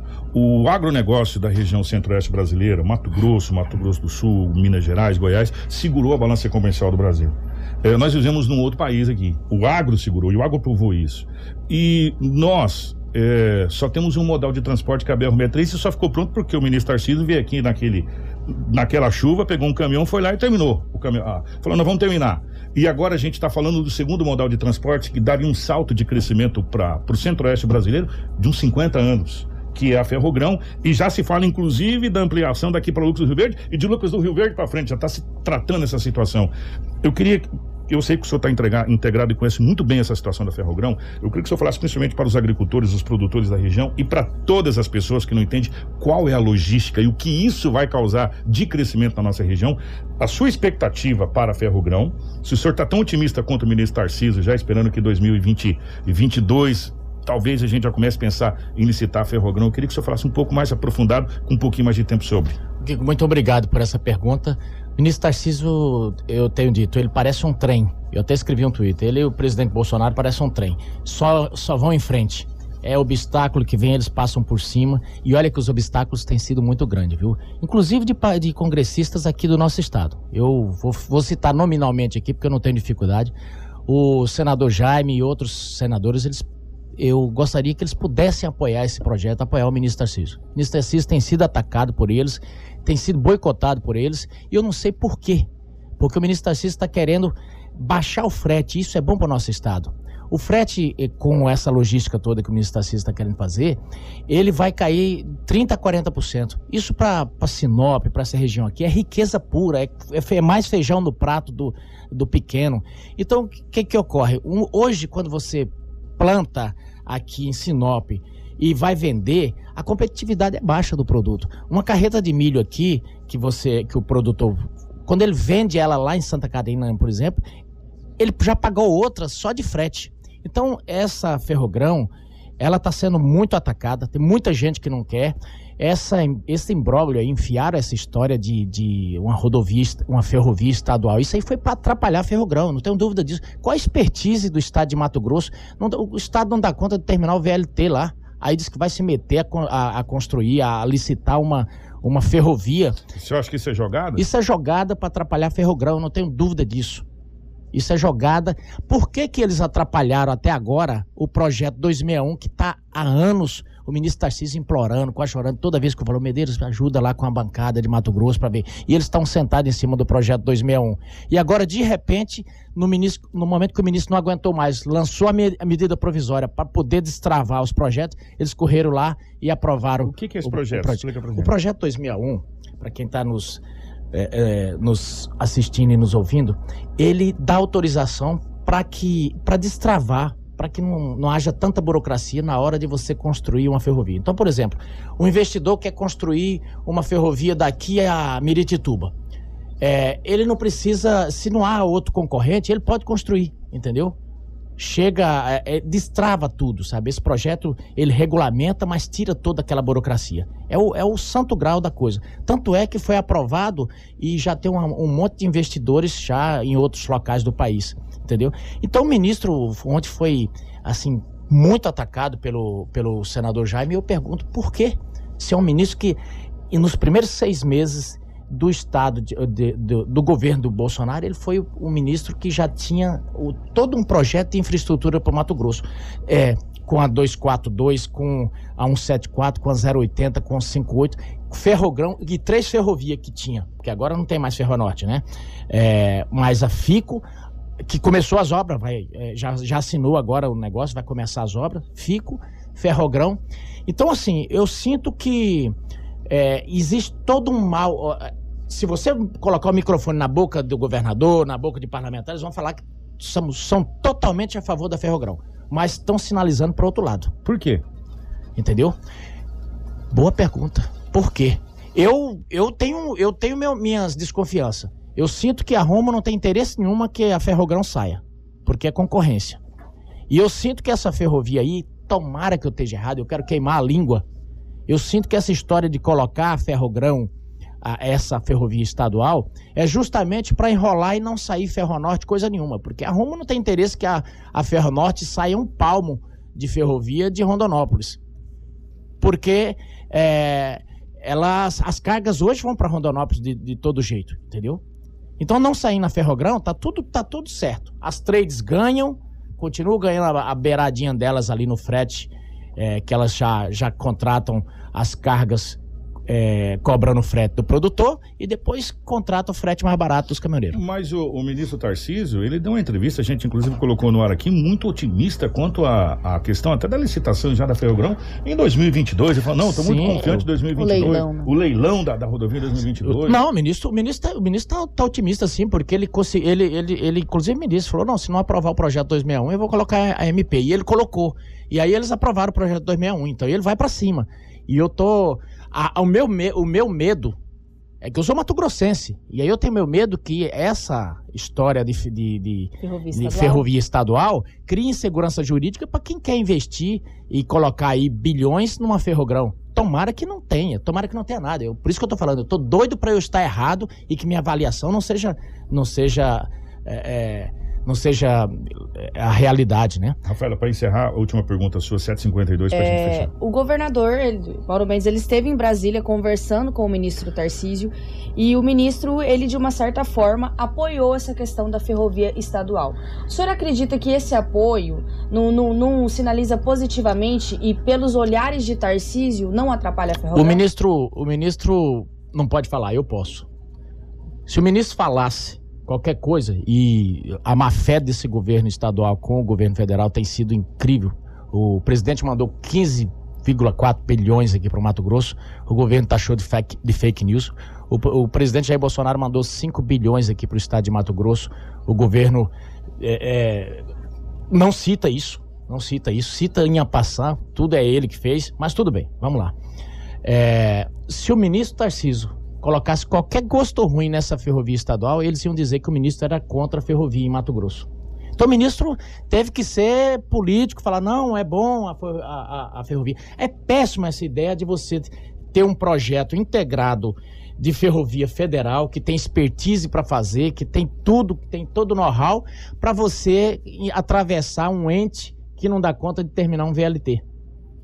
O agronegócio da região centro-oeste brasileira, Mato Grosso, Mato Grosso do Sul, Minas Gerais, Goiás, segurou a balança comercial do Brasil. É, nós vivemos num outro país aqui. O agro segurou e o agro provou isso. E nós é, só temos um modal de transporte que é a BR-63 e só ficou pronto porque o ministro Tarcísio veio aqui naquele, naquela chuva, pegou um caminhão, foi lá e terminou. O caminhão, ah, falou, nós vamos terminar. E agora a gente está falando do segundo modal de transporte que daria um salto de crescimento para o centro-oeste brasileiro de uns 50 anos que é a Ferrogrão, e já se fala inclusive da ampliação daqui para Lucas do Rio Verde e de Lucas do Rio Verde para frente, já está se tratando essa situação. Eu queria eu sei que o senhor está integrado e conhece muito bem essa situação da Ferrogrão. Eu queria que o senhor falasse principalmente para os agricultores, os produtores da região e para todas as pessoas que não entendem qual é a logística e o que isso vai causar de crescimento na nossa região. A sua expectativa para a Ferrogrão, se o senhor está tão otimista quanto o ministro Tarcísio, já esperando que 2022 talvez a gente já comece a pensar em licitar a Ferrogrão. Eu queria que o senhor falasse um pouco mais aprofundado, com um pouquinho mais de tempo sobre. Muito obrigado por essa pergunta. Ministro Tarcísio, eu tenho dito, ele parece um trem. Eu até escrevi um tweet. Ele e o presidente Bolsonaro parecem um trem. Só, só vão em frente. É obstáculo que vem, eles passam por cima. E olha que os obstáculos têm sido muito grandes, viu? Inclusive de, de congressistas aqui do nosso estado. Eu vou, vou citar nominalmente aqui, porque eu não tenho dificuldade. O senador Jaime e outros senadores, eles eu gostaria que eles pudessem apoiar esse projeto, apoiar o ministro Tarcísio. O ministro Tarcísio tem sido atacado por eles, tem sido boicotado por eles, e eu não sei por quê. Porque o ministro Tarcísio está querendo baixar o frete, isso é bom para o nosso estado. O frete, eh, com essa logística toda que o ministro Tarcísio está querendo fazer, ele vai cair 30% a 40%. Isso para Sinop, para essa região aqui, é riqueza pura, é, é, mais feijão no prato do, do pequeno. Então, o que, que ocorre? Um, hoje, quando você planta aqui em Sinop e vai vender, a competitividade é baixa do produto. Uma carreta de milho aqui, que você, que o produtor, quando ele vende ela lá em Santa Catarina, por exemplo, ele já pagou outra só de frete. Então, essa ferrogrão, ela está sendo muito atacada, tem muita gente que não quer. Essa, esse imbróglio aí, enfiaram essa história de, de uma rodovia, uma ferrovia estadual, isso aí foi para atrapalhar Ferrogrão, não tenho dúvida disso. Qual a expertise do estado de Mato Grosso? Não, o estado não dá conta de terminar o VLT lá. Aí diz que vai se meter a, a, a construir, a, licitar uma, uma ferrovia. Você acha que isso é jogada? Isso é jogada para atrapalhar Ferrogrão, não tenho dúvida disso. Isso é jogada. Por que, que eles atrapalharam até agora o projeto 261, que está há anos o ministro Tarcísio implorando, quase chorando, toda vez que eu falo, Medeiros, ajuda lá com a bancada de Mato Grosso para ver. E eles estão sentados em cima do projeto 261. E agora, de repente, no, ministro, no momento que o ministro não aguentou mais, lançou a, me, a medida provisória para poder destravar os projetos, eles correram lá e aprovaram. O que, que é esse projeto? O, proje o projeto 261, para quem está nos é, é, nos assistindo e nos ouvindo, ele dá autorização para que para destravar, para que não, não haja tanta burocracia na hora de você construir uma ferrovia. Então, por exemplo, um investidor quer construir uma ferrovia daqui a Miritituba. É, ele não precisa, se não há outro concorrente, ele pode construir, entendeu? Chega, é, é, destrava tudo, sabe? Esse projeto, ele regulamenta, mas tira toda aquela burocracia. É o, é o santo grau da coisa. Tanto é que foi aprovado e já tem um, um monte de investidores já em outros locais do país, entendeu? Então o ministro ontem foi, assim, muito atacado pelo, pelo senador Jaime e eu pergunto por quê? Se é um ministro que, nos primeiros seis meses, do Estado, de, de, de, do governo do Bolsonaro, ele foi o, ministro que já tinha o, todo um projeto de infraestrutura para o Mato Grosso. É, com a 242, com a 174, com a 080, com a 58, Ferrogrão e três ferrovias que tinha, porque agora não tem mais Ferronorte, né? É, mas a FICO, que começou as obras, vai, é, já, já assinou agora o negócio, vai começar as obras, FICO, Ferrogrão. Então, assim, eu sinto que é, existe todo um mal se você colocar o microfone na boca do governador, na boca de parlamentares, vão falar que somos, são totalmente a favor da Ferrogrão, mas estão sinalizando para outro lado. Por quê? Entendeu? Boa pergunta. Por quê? Eu, eu tenho, eu tenho meu, minhas desconfianças. Eu sinto que a Roma não tem interesse nenhuma que a Ferrogrão saia, porque é concorrência. E eu sinto que essa ferrovia aí, tomara que eu esteja errado, eu quero queimar a língua. Eu sinto que essa história de colocar a Ferrogrão a essa ferrovia estadual é justamente para enrolar e não sair Ferronorte coisa nenhuma, porque a Roma não tem interesse que a, a Ferronorte saia um palmo de ferrovia de Rondonópolis, porque é, elas, as cargas hoje vão para Rondonópolis de, de todo jeito, entendeu? Então, não sair na Ferrogrão, tá tudo, tá tudo certo. As trades ganham, continuam ganhando a, a beiradinha delas ali no frete, é, que elas já, já contratam as cargas é, cobrando o frete do produtor e depois contrata o frete mais barato dos caminhoneiros. Mas o, o, ministro Tarcísio, ele deu uma entrevista, a gente inclusive colocou no ar aqui, muito otimista quanto à a, questão até da licitação já da Ferrogrão em 2022. Ele falou, não, estou muito confiante em 2022. O leilão, né? o leilão da, da rodovia 2022. Não, o ministro, o ministro, tá, o ministro tá, tá otimista sim, porque ele, ele, ele, ele inclusive me disse, falou, não, se não aprovar o projeto 261, eu vou colocar a MP. E ele colocou. E aí eles aprovaram o projeto 261, então ele vai para cima. E eu tô a, o, meu me, o meu medo é que eu sou mato-grossense. E aí eu tenho meu medo que essa história de, de, de, ferrovia, de estadual. ferrovia estadual crie insegurança jurídica para quem quer investir e colocar aí bilhões numa ferrogrão. Tomara que não tenha, tomara que não tenha nada. Eu, por isso que eu tô falando, eu tô doido para eu estar errado e que minha avaliação não seja, não seja é, é, não seja eh, a realidade, né? Rafaela, para encerrar, a última pergunta sua, 752, para a é, gente fechar. O governador, ele, Mauro Mendes, ele esteve em Brasília conversando com o ministro Tarcísio e o ministro, ele de uma certa forma, apoiou essa questão da ferrovia estadual. O senhor acredita que esse apoio não, não, não sinaliza positivamente e pelos olhares de Tarcísio não atrapalha a ferrovia? O ministro, o ministro não pode falar, eu posso. Se o ministro falasse qualquer coisa. E a má fé desse governo estadual com o governo federal tem sido incrível. O presidente mandou 15,4 bilhões aqui para o Mato Grosso. O governo taxou de fake, de fake news. O, o, presidente Jair Bolsonaro mandou 5 bilhões aqui para o estado de Mato Grosso. O governo é, é, não cita isso. Não cita isso. Cita em passar. Tudo é ele que fez. Mas tudo bem. Vamos lá. É, se o ministro Tarciso colocasse qualquer gosto ruim nessa ferrovia estadual, eles iam dizer que o ministro era contra a ferrovia em Mato Grosso. Então o ministro teve que ser político, falar, não, é bom a, a, a ferrovia. É péssima essa ideia de você ter um projeto integrado de ferrovia federal, que tem expertise para fazer, que tem tudo, que tem todo o know-how, para você atravessar um ente que não dá conta de terminar um VLT.